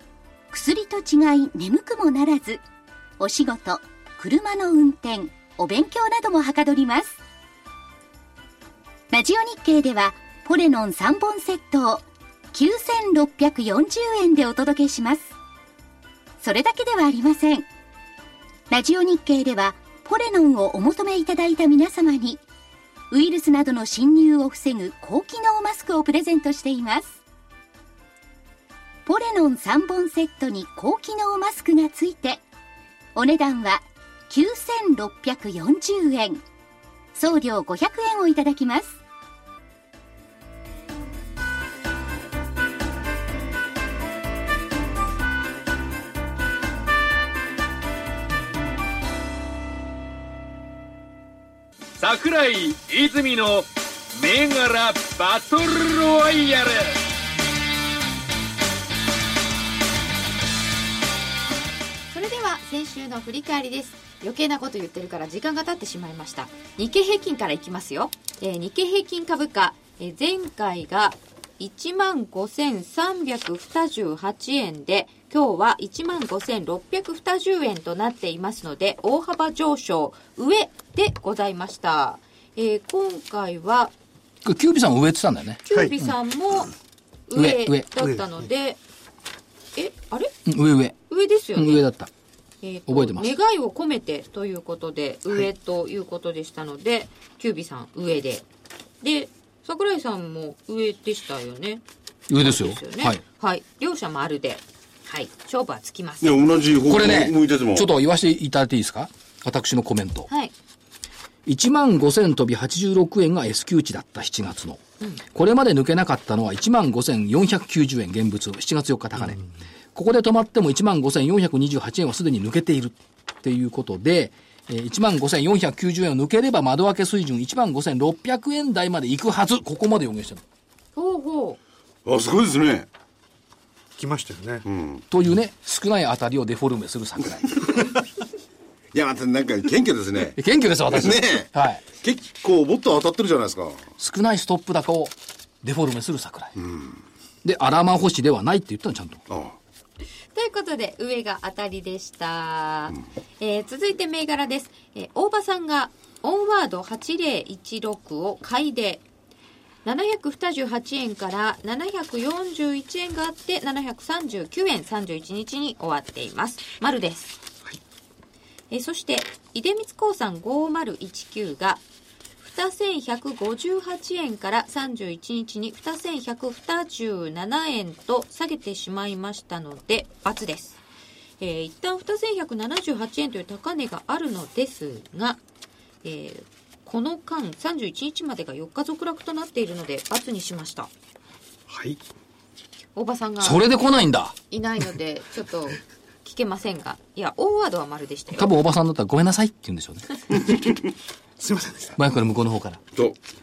薬と違い眠くもならずお仕事車の運転お勉強などもはかどりますラジオ日経ではポレノン3本セットを9640円でお届けしますそれだけではありませんラジオ日経ではポレノンをお求めいただいた皆様にウイルスなどの侵入を防ぐ高機能マスクをプレゼントしていますポレノン3本セットに高機能マスクがついてお値段は9640円送料500円をいただきます桜井泉の銘柄バトルロワイヤルそれでは先週の振り返りです余計なこと言ってるから時間が経ってしまいました日経平均からいきますよ、えー日経平均株価、えー前回が1万5328円で今日は1万5620円となっていますので大幅上昇上でございました、えー今回はこれキュービーさんも上って言ってたんだよね。キュービさんもうん上上だったので、え、あれうん上上。上ですようんね。上だった。えーと覚えてます願いを込めてということで、上ということでしたので、キュービさん上で。で、桜井さんも上でしたよね。上ですよ。ですよね。はい。。両者丸で。はい。勝負はつきまいせん。や、同じ方これ向ね、向いてても。ちょっと言わせていただいていいですか私のコメント。はい。 1万5000飛び86円が S q 値だった7月の。これまで抜けなかったのは1万5490円現物、7月4日高値。ここで止まっても1万5428円はすでに抜けているっていうことで、1万5490円を抜ければ窓開け水準1万5600円台まで行くはず。ここまで予言してる。ほうほあ、すごいですね。来ましたよね。というね、少ない当たりをデフォルメする桜井。。いや、またなんか謙虚ですね謙虚です、私。ねえはい。結構、もっと当たってるじゃないですか。少ないストップ高をデフォルメする桜井。で、アラマ星ではないって言ったの、ちゃんと。あう。ということで、上が当たりでした。えー続いて銘柄です。えー大場さんが、オンワード8016を買いで、728円から741円があって739円31日に終わっています丸です、えーそして出光興産5019が2158円から31日に2127円と下げてしまいましたので×です、えー、一旦2178円という高値があるのですがえーこの間31日までが4日続落となっているので×にしましたはい。大場さんがそれで来ないんだ。いないのでちょっと聞けませんがいや大ワードは丸でした多よ分おばさんだったらごめんなさいって言うんでしょうね。すいませんでした。マイクの向こうの方から。あ。と、なん